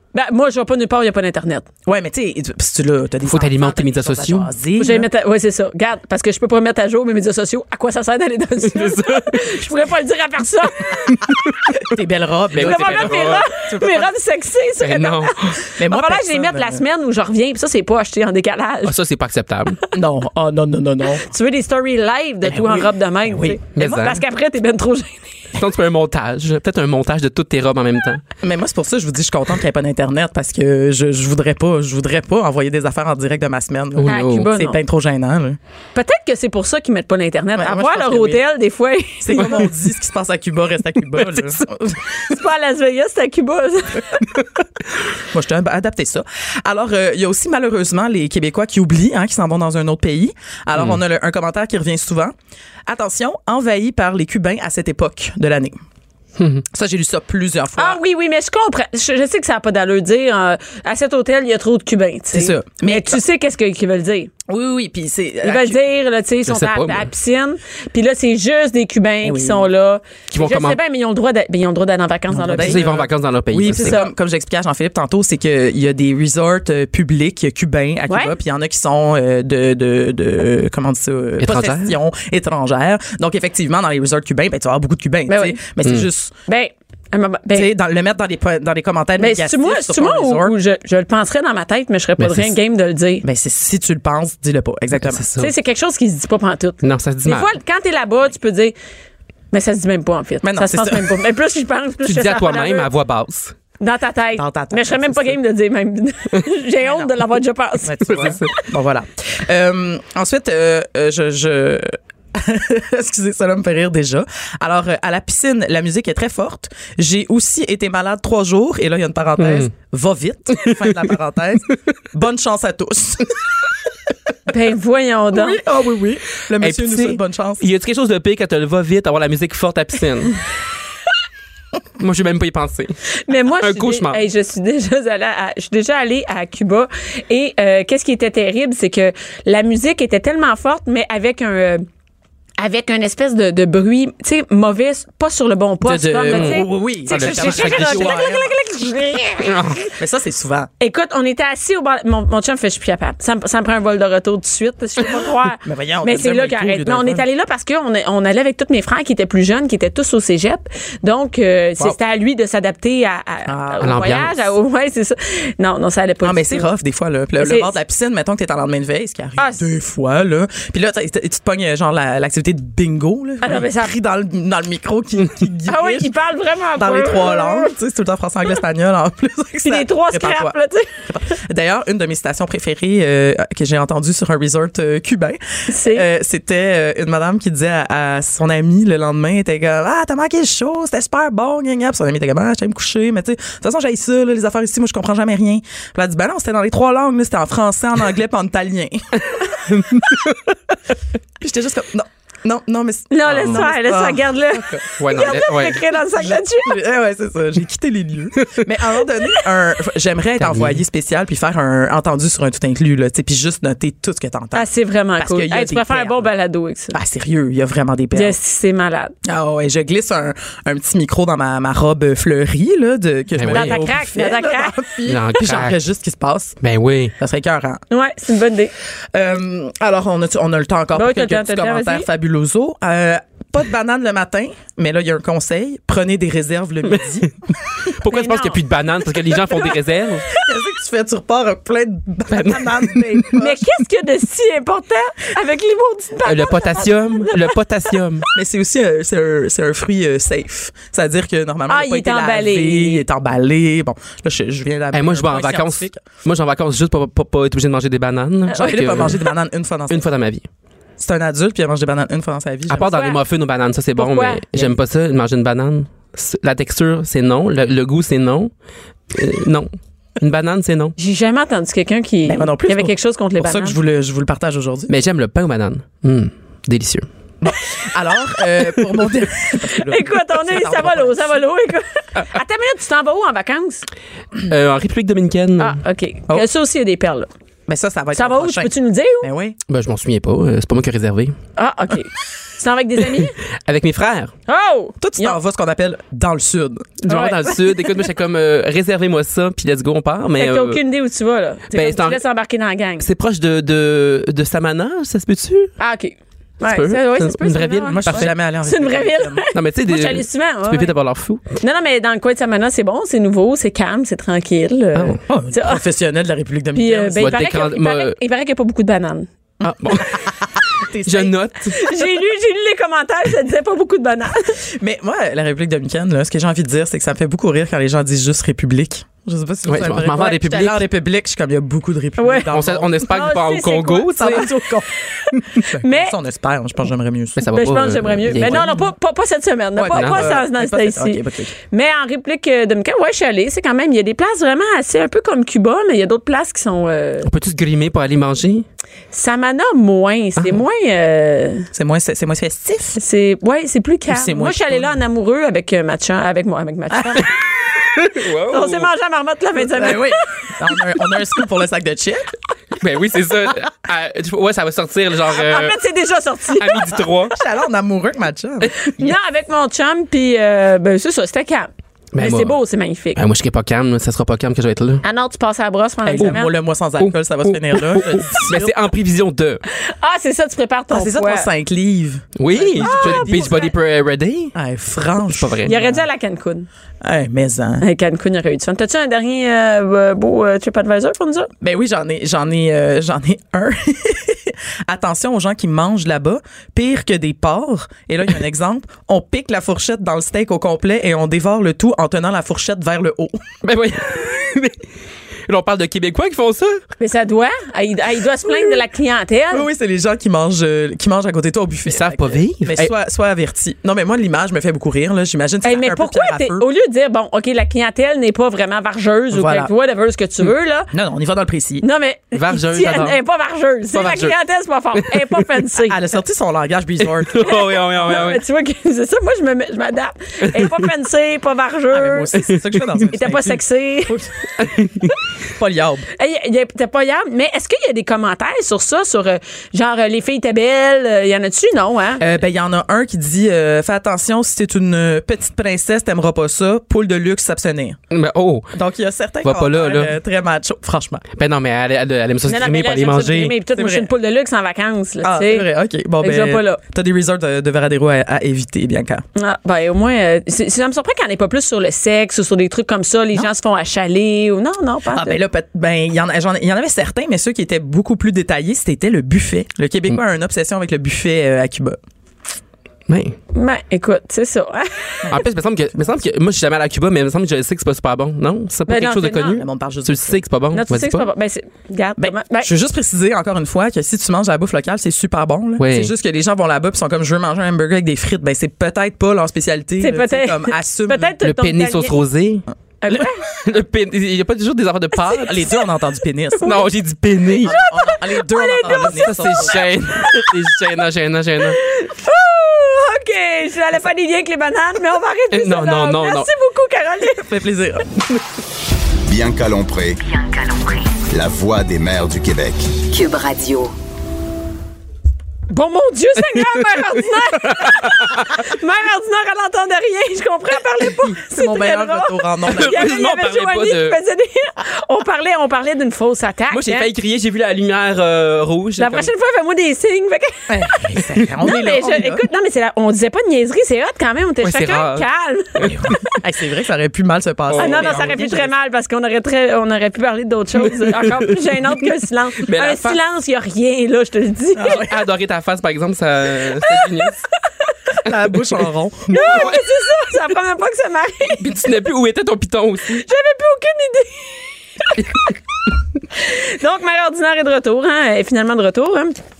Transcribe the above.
ben, moi, je vais pas nulle part, il n'y a pas d'Internet. Ouais, mais tu sais, tu- si tu l'as, t'as des Faut enfants, t'alimenter t'as tes des médias choses à sociaux. jaser, Faut que j'aille là. mettre à- Ouais, c'est ça. Garde, parce que je peux pas mettre à jour mes médias sociaux. À quoi ça sert d'aller dans le Je pourrais pas le dire à personne. tes belles robes. Mais Je là. oui, pourrais pas tes belles mettre mes robes. Tu robes, peux mes Ben pas robes sexy sur Ben non. Internet. Mais moi, Enfin, là, je les personne, mets la euh, semaine où je reviens. Puis ça, c'est pas acheté en décalage. Ah, ça, c'est Ah, pas acceptable. Non, oh non, non, non, non. Tu veux des stories live de toi Ben oui. en robe de même. oui. hein? tu sais. Mais ça. parce qu'après, t'es ben trop gêné. Sinon, tu fais un montage. Peut-être un montage de toutes tes robes en même temps. Mais moi, c'est pour ça que je vous dis, je suis contente qu'il n'y ait pas d'Internet parce que je, je voudrais pas, je voudrais pas envoyer des affaires en direct de ma semaine. là. Oui, À oh. Ah, Cuba, Ah, C'est non. bien trop gênant, là. Peut-être que c'est pour ça qu'ils mettent pas l'Internet. Ouais, à moi, voir je pense leur que oui. hôtel, des fois, C'est comme on dit, ce qui se passe à Cuba reste à Cuba. là. c'est pas à Las Vegas, c'est à Cuba. ça. Moi, je t'ai adapté ça. Alors, euh, il y a aussi malheureusement les Québécois qui oublient, hein, qui s'en vont dans un autre pays. Alors, on a le- un commentaire qui revient souvent. Attention, envahi par les Cubains à cette époque de l'année. Ça, j'ai lu ça plusieurs fois. Ah oui, oui, mais je comprends. Je, je sais que ça n'a pas d'allure de dire euh, à cet hôtel, il y a trop de Cubains. tu sais. C'est ça. Mais, Mais- ah. tu sais qu'est-ce que- qu'ils veulent dire. Oui, oui, oui, puis c'est... euh, Ils veulent dire, là, tu sais, ils sont sais à, pas, à moi. la piscine. Puis là, c'est juste des Cubains Eh oui. qui sont là. Qui vont je comment- sais bien, mais ils ont le droit d'a- mais ils ont le droit d'aller en vacances dans leur C'est pays. ça, ils vont en vacances dans leur pays. Oui, ça, c'est ça. Comme, comme j'expliquais à Jean-Philippe tantôt, c'est qu'il y a des resorts euh, publics cubains à Cuba, Ouais. puis il y en a qui sont euh, de, de, de euh, comment on dit ça, euh, Étrangères. possession étrangère. Donc, effectivement, dans les resorts cubains, ben, tu vas avoir beaucoup de Cubains. Ben tu sais. oui. Mais c'est juste, Ben, à un moment- ben, tu sais, dans, le mettre dans les, po- dans les commentaires ben, négatifs c'est-tu moi, sur c'est-tu ton moi ou- resort. ou je, je le penserais dans ma tête, mais je serais pas Mais de rien c'est- game de le dire. Ben, c'est si tu le penses, dis-le pas. Exactement. C'est ça. Tu sais, c'est quelque chose qui se dit pas pantoute. Non, ça se dit Des mal. fois, quand t'es là-bas, tu peux dire. Mais ça se dit même pas, en fait. Mais non, ça se c'est pense ça. même pas. Mais plus je pense, plus Tu je sais le dis à ça a pas toi-même d'allure. à voix basse. Dans ta tête. Dans ta tête, Mais je serais même pas c'est ça. game de dire même. J'ai honte de l'avoir déjà pensé. Ouais, tu vois. bon, voilà. Euh, ensuite, euh, euh, je... je- Excusez, ça là me fait rire déjà. Alors, euh, à la piscine, la musique est très forte. J'ai aussi été malade trois jours. Et là, il y a une parenthèse. Va vite. Fin de la parenthèse. Bonne chance à tous. Ben voyons donc. oui, ah oui, oui. Le Hey, puis monsieur nous tu sais, souhaite bonne chance. Y a quelque chose de pire quand tu le vas vite, avoir la musique forte à piscine? Moi, j'ai même pas y pensé. Mais moi, Un je suis, cauchemar. dé- hey, je suis déjà allée à, je suis déjà allée à Cuba et euh, qu'est-ce qui était terrible, c'est que la musique était tellement forte, mais avec un euh, avec une espèce de, de bruit, tu sais, mauvais, pas sur le bon poste. De- de- comme, là, tu sais. oui, oui, oui. Tu sais, Ah, je- le- je- je- je- je- je- je- je- je- Mais ça, c'est souvent. Écoute, on était assis au bar. Mon, mon chum fait, je suis plus capable. Ça, me- ça me prend un vol de retour tout de suite. parce que Je peux pas croire. Mais voyons, Mais t'as c'est le là même qu'il coup, arrête. les deux Non, on est femmes. allé là parce qu'on est- on allait avec tous mes frères qui étaient plus jeunes, qui étaient tous au cégep. Donc, euh, Wow. c'était à lui de s'adapter à, à- Ah, à au l'ambiance. voyage. à- au- ouais, c'est ça. Non, non, ça allait pas. Non, du mais tout. c'est rough des fois. Là. Puis Le, le C'est- bord de la piscine, mettons que t'es en lendemain de veille, ce qui arrive Ah, c'est- deux fois. Là. Puis là, t'as- t'as- tu te pognes euh, genre la- l'activité de bingo. Là, Ah non, mais ça- rit dans le, dans le micro qui, qui Ah oui, griche il parle vraiment dans pas. les trois langues. Tu sais, c'est tout le temps français, anglais, espagnol en plus. C'est les trois scraps, là, tu sais. D'ailleurs, une de mes citations préférées euh, que j'ai entendue sur un resort euh, cubain, C'est- euh, c'était euh, une madame qui disait à, à son ami le lendemain, elle était comme ah t'as manqué le show, c'était super bon, gna gna. Puis son ami était comme ah j'allais me coucher, mais tu sais de toute façon j'aille ça là, les affaires ici, moi je comprends jamais rien. Puis elle a dit ben non c'était dans les trois langues, là, c'était en français, en anglais, puis en italien. Puis j'étais juste comme non non non mais c'est- Non, laisse non, ça, mais- laisse ça, ah. garde-le. Ouais, non, Garde-le, mais- ouais. secret dans le sac là-dessus. J'ai- eh ouais, c'est ça. J'ai quitté les lieux. Mais à un moment donné, un- j'aimerais être envoyé spécial puis faire un entendu sur un tout inclus, là, tu sais, puis juste noter tout ce que t'entends. Ah, c'est vraiment Parce cool. qu'il y a Hey, tu des vas faire un perles. bon balado avec ça. Ah, sérieux, il y a vraiment des perles. Yes, c'est malade. Ah ouais, je glisse un, un petit micro dans ma, ma robe fleurie, là, de, que je Ben me oui. mets Dans ta au craque, buffet, dans ta là, craque. Eh dans- puis- Dans Puis craque. j'enregistre ce qui se passe. Ben oui. Ça serait écœurant. Ouais, c'est une bonne idée. Euh, alors, on a, on a le temps encore Bon, pour t'as quelques le temps, petits t'as le temps, commentaires vas-y. fabuloso. Euh, pas de banane le matin, mais là, il y a un conseil. Prenez des réserves le midi. Pourquoi tu penses non. qu'il n'y a plus de bananes? Parce que les gens font des réserves. Qu'est-ce que tu fais? Tu repars avec plein de bananes. des poches. Mais qu'est-ce qu'il y a de si important avec les mots d'une Euh, Le potassium. Le potassium. Mais c'est aussi un, c'est un, c'est un fruit euh, safe. C'est-à-dire que normalement, Ah, il, a pas il est été emballé. Lavé, il est emballé. Bon, là, je, je viens d'amener Eh, moi, un je vais en point vacances. scientifique. Moi, je vais en vacances juste pour pas, pas être obligé de manger des bananes. J'en ai Donc, pas euh, mangé de bananes une fois dans sa Une vie. fois dans ma vie. C'est un adulte, puis il mange des bananes une fois dans sa vie. À part dans Pourquoi? les muffins aux bananes, ça c'est bon, Pourquoi? mais j'aime pas ça, de manger une banane. c- la texture, c'est non. Le, le goût, c'est non. Euh, non. Une banane, c'est non. J'ai jamais entendu quelqu'un qui, Ben, moi non plus, qui avait c'est quelque chose contre les C'est pour ça bananes. que je vous le, je vous le partage aujourd'hui. Mais j'aime le pain aux bananes. Hum, délicieux. Alors, euh, pour mon dernier- parce que là- Écoute, on est, ça va l'eau, ça va l'eau, écoute. Ah, Attends une minute, tu t'en vas où en vacances? Euh, en République dominicaine, Ah, OK. Oh. Que Ça aussi, il y a des perles. là. Mais ça, ça va être Ça le va où? prochain. Peux-tu nous dire où? Ben oui. ben, je m'en souviens pas. euh, C'est pas moi qui ai réservé. Ah, OK. tu t'en vas avec des amis? Avec mes frères. Oh! Toi, tu Ils ont- t'en vas ce qu'on appelle dans le sud. Genre Ouais. dans le sud. Écoute, moi, j'étais comme, euh, réservez-moi ça, puis let's go, on part. Mais Fait que t'as euh, aucune idée où tu vas, là. T'es ben, comme, c'est en- tu te laisses embarquer dans la gang. c'est proche de, de, de Samana, ça se peut-tu? Ah, OK. Ouais, peut. ouais, C'est se peut, une ça, vraie non, ville. ouais. Moi, je Je suis Parfait. jamais allé en C'est une vraie République ville. dominicaine. Non, mais tu sais, Moi, des- j'allais souvent, ouais, tu peux ouais. vite avoir leur fou. Non, non, mais dans le coin de Samana, c'est bon, c'est nouveau, c'est calme, c'est tranquille. euh, Ah, Oh, tu sais, ah, professionnel de la République Puis, euh, dominicaine. ben, il Moi, paraît qu'il t'écran- il paraît- moi, il paraît qu'il n'y a pas beaucoup de bananes. Ah, bon. T'es je note. j'ai lu, j'ai lu les commentaires, ça disait pas beaucoup de bananes. Mais moi, la République dominicaine, là, ce que j'ai envie de dire, c'est que ça me fait beaucoup rire quand les gens disent juste République. Je sais pas si vous Ouais, savez. je m'en vais en Ouais, République. j'étais allée en République, je suis comme, il y a beaucoup de Républiques. Ouais. dans On, le s'a- monde. on espère Ah, que pas je au sais, c'est Congo, tu Ça sais. va-tu au con? Mais- Ça, on espère. Je pense que j'aimerais mieux ça. Mais ça va Ben, je pas, pense que euh, j'aimerais mieux. Mais bien. non, non, pas, pas, pas cette semaine. là, Ouais, pas non, pas euh, dans- dans pas cette cette- ici. ok, ok, ok. Mais en réplique euh, dominicaine, ouais, je suis allée. C'est quand même, il y a des places vraiment assez un peu comme Cuba, mais il y a d'autres places qui sont. euh, On peut-tu se grimer pour aller manger? Samana, moins. Ah. C'est moins. euh, C'est moins, c'est c'est moins festif. c'est ouais, c'est plus calme. C'est moins Moi, je suis allée là en amoureux avec euh, ma chum- avec moi, avec ma chum. On s'est mangé à marmotte la fin de semaine. Ben oui. On a, un- on a un scoop pour le sac de chips. Ben oui, c'est ça. À- tu vois, ouais, ça va sortir genre euh, Ah, En fait, c'est déjà sorti. à midi 3. Je suis allée en amoureux avec ma chum. Non, avec mon chum, puis euh, ben c'est ça, c'était calme. Ben, mais moi- c'est beau, c'est magnifique. Ben, moi, je serai pas calme. là. Ça sera pas calme que je vais être là. Ah non, tu passes à la brosse pendant Hey, une le, semaine. mois, le mois sans alcool, ça va se finir là. Je le dis. Mais Ben, c'est en prévision de. Ah, c'est ça, tu prépares ton Ah, oh, c'est ça foie. ton 5 livres. Oui, Ah, Beach Body ben, Ready. Hey, franche. Pas vrai. Il aurait dû aller à Cancun. Hey, mais hein. À Cancun, il aurait eu du fun. T'as-tu un dernier euh, beau euh, TripAdvisor pour nous autres? Ben oui, j'en ai, j'en ai, euh, j'en ai un. Attention aux gens qui mangent là-bas. Pire que des porcs. Et là, il y a un exemple. On pique la fourchette dans le steak au complet et on dévore le tout en tenant la fourchette vers le haut. Ben oui. Mais- Là, on parle de Québécois qui font ça. Mais ça doit. Ah, Il, ah, il doit se plaindre de la clientèle. Oui, oui, c'est les gens qui mangent, euh, qui mangent à côté de toi au buffet. Ils savent Fait pas que- vivre. Mais Hey. sois, sois averti. Non, mais moi, l'image me fait beaucoup rire. Là. J'imagine que Hey, ça fait mais un pourquoi, peu t'es- pierre à feu. au lieu de dire, bon, OK, la clientèle n'est pas vraiment vargeuse Voilà. ou quelque- whatever ce que tu veux, là. Non, non, on y va dans le précis. Non, mais. Vargeuse, ils tiennent- j'adore. Elle n'est pas vargeuse. Ah, C'est la vargeuse. clientèle, c'est pas fort. Elle n'est pas fancy. Elle a sorti son langage bizarre. Oh, oui, oui, Ah oui, Non, mais tu vois que c'est ça. Moi, je me mets- je m'adapte. Elle n'est pas fancy, pas vargeuse. Ah, mais moi aussi, c'est ça que je fais dans un Elle était pas sexy. Pas liable. Hey, y- y- T'es pas hier, mais est-ce qu'il y a des commentaires sur ça, sur euh, genre euh, les filles étaient belles, euh, y en a-tu non hein Euh, ben, il y en a un qui dit euh, Fais attention, si t'es une euh, petite princesse, t'aimeras pas ça. Poule de luxe, s'abstenir. Mais oh. Donc, il y a certains Va pas là, commentaires, là. euh, très macho, franchement. Ben non, mais elle, elle, elle aime ça se grimer pour aller j'aime ça de manger. grimer. Puis tout, C'est moi, je suis vrai. une poule de luxe en vacances, là, Ah, tu sais. c'est vrai, OK. Bon, Fait que je vais pas ben, là. t'as des resorts de, de Varadero à, à éviter, bien quand. Ah, ben, au moins, euh, c'est- ça me surprend qu'il n'y en ait pas plus sur le sexe ou sur des trucs comme ça. Les gens se font achaler ou non, non, pas. Ah, ben là, peut- ben, il y, en a- j'en ai- il y en avait certains, mais ceux qui étaient beaucoup plus détaillés, c'était le buffet. Le Québécois a une obsession avec le buffet euh, à Cuba. Ouais. Ben, écoute, c'est ça. hein. En plus, il me semble que, il me semble que moi, je suis jamais allé à Cuba, mais il me semble que je sais que c'est pas super bon. Non? C'est pas Ben quelque non, chose de c'est- non, connu. Le monde parle juste Tu de le sais que c'est pas bon. Non, tu vas-y sais que c'est pas bon. Ben, c'est- regarde, comment- ben, Je veux juste préciser encore une fois que si tu manges à la bouffe locale, c'est super bon. là. Oui. C'est juste que les gens vont là-bas et sont comme je veux manger un hamburger avec des frites. Ben c'est peut-être pas leur spécialité. c'est là, tu sais, peut-être. comme assume. peut-être Le ton pénis italien- sauce rosée. Ah, ouais? Le pénis. Il y a pas toujours des affaires de pâtes. Ah, Les deux on a entendu pénis. Non, j'ai dit pénis. Ah, On- on- les deux on a entendu Ça, c'est gênant. C'est gênant, gênant, gênant. Ouh, Oh, OK, je n'allais pas des liens avec les bananes, mais on va arrêter Non, ça. non, là. non, Merci non. beaucoup, Caroline. Ça fait plaisir. Bianca Lompré, Bien calompré. la voix des mères du Québec. Cube Radio. Bon, mon Dieu, Seigneur, mère ordinaire! mère ordinaire, elle n'entendait rien. Je comprends, elle parlait pas. C'est mon très meilleur drôle. retour en nom. Il y avait, il y Heureusement, on avait parlait pas Joanie de- qui faisait des... On parlait, on parlait d'une fausse attaque. Moi, j'ai hein. failli crier, j'ai vu la lumière euh, rouge. La Comme- prochaine fois, fais-moi des signes. Fait que- On non, est là. mais on je- est là. écoute, non, mais c'est la- on disait pas de niaiserie, c'est hot quand même. On était Ouais, c'est chacun rare. calme. Hey, c'est vrai que ça aurait pu mal se passer. Ah Oh, non, non, ça aurait pu très mal parce qu'on aurait, très, on aurait pu parler d'autres choses. Encore plus gênante qu'un silence. Mais la Ah, un fa- silence, il n'y a rien, là, je te le dis. J'ai adoré ta face, par exemple, ça. ça finit. La bouche en rond. Ah, mais c'est ça, c'est la première fois que ça m'arrive. J'avais Puis tu n'as plus où était ton piton aussi. plus aucune idée. Donc, Mère ordinaire est de retour, hein, est finalement de retour. hein.